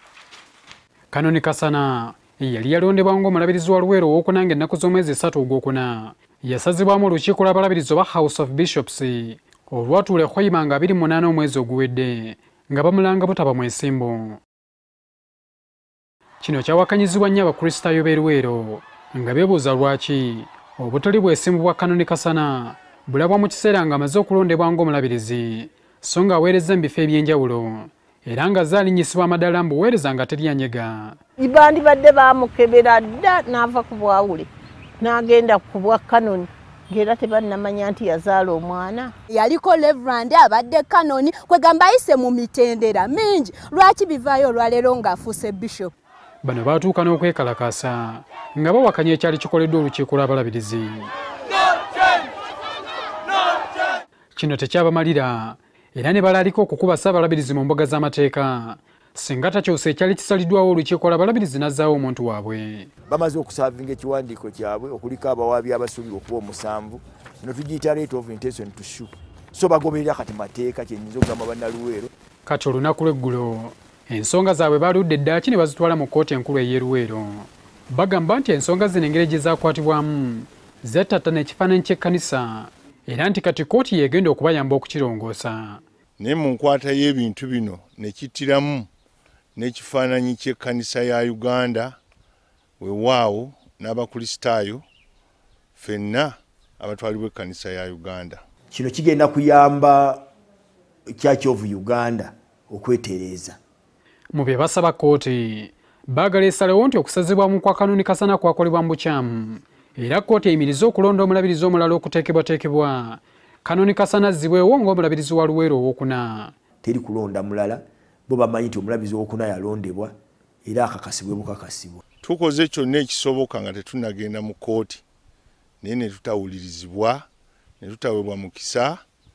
kanoni kasana yali yalondebwa ng'omulabirizi wa luweero ow'okunanga ennaku z'omwezi esatu ogwokuna yasazibwamu olukiiko lw'abalabirizi oba house of bishops olwatuula ehwayima nga 28 omwezi oguwedde nga bamulanga butaba mwesimbu kino kyawakanyizibwa nnyo abakristaayo b'eruweero nga beebuuza lwaki obutali bwesimbu bwa kanoni kasana bulabwa mu kiseera ng'amaze okulondebwa ng'omulabirizi so ng'aweereza mu bifo eby'enjawulo era nga zaalinyisibwa amadala mbuweereza nga teryanyega bandibadde bamukebera dda n'ava ku bwawule n'agenda ku bwa kanoni ng'era tebannamanya nti yazaala omwana. Yaliko levrand abadde kanoni kwegamba ayise mu mitendera mingi. Lwaki bivaayo olwaleero ng'afuuse bishop? Bano baatuuka n'okwekalakaasa nga bawakanya ekyali kikoleddwa olukiiko lw'abalabirizi. Kino tekyabamalira era ne balaalika okukuba ssaabalabirizi mu mbuga z'amateeka singa takyusa ekyali kisaliddwawo olukiiko lw'abalabirizi n'azzaawo omuntu waabwe. Bamaze okusaavinga ekiwandiiko kyabwe okuliko abawaabi abasuubirwa okuba omusanvu no tugiyita rate of intention to sue so bagoberera kati mateeka kyenyinza okugamba bannaluweero. Kati olunaku lw'eggulo ensonga zaabwe baaludde eddaaki ne bazitwala mu kkooti enkulu ey'eruweero bagamba nti ensonga zino engeri gye zaakwatibwamu zettattana ekifaananyi ky'ekkanisa era nti kati kkooti yeegenda okubayamba okukirongoosa. Naye mu nkwata y'ebintu bino ne kittiramu n'ekifaananyi ky'ekkanisa ya uganda weewaawo n'abakristaayo ffenna abatwalibwa ekkanisa ya uganda. Kino kigenda kuyamba church of uganda okwetereeza. Mu bye basaba kkooti baagala esalewo nti okusazibwamu kwa kanoni kasana kwakolebwa mu bukyamu. Era kkooti eyimirize okulonda omulabirizi omulala okuteekebwateekebwa. Kanoni kasana azzibwewo ng'omulabirizi wa luweero owokuna. Teri kulonda mulala bo bamanyi nti omulabirizi owokuna yalondebwa era akakasibwe bukakasibwa tukoze kyonna ekisoboka nga tetunnagenda mu kkooti. Naye ne tutawulirizibwa ne tutaweebwa mukisa.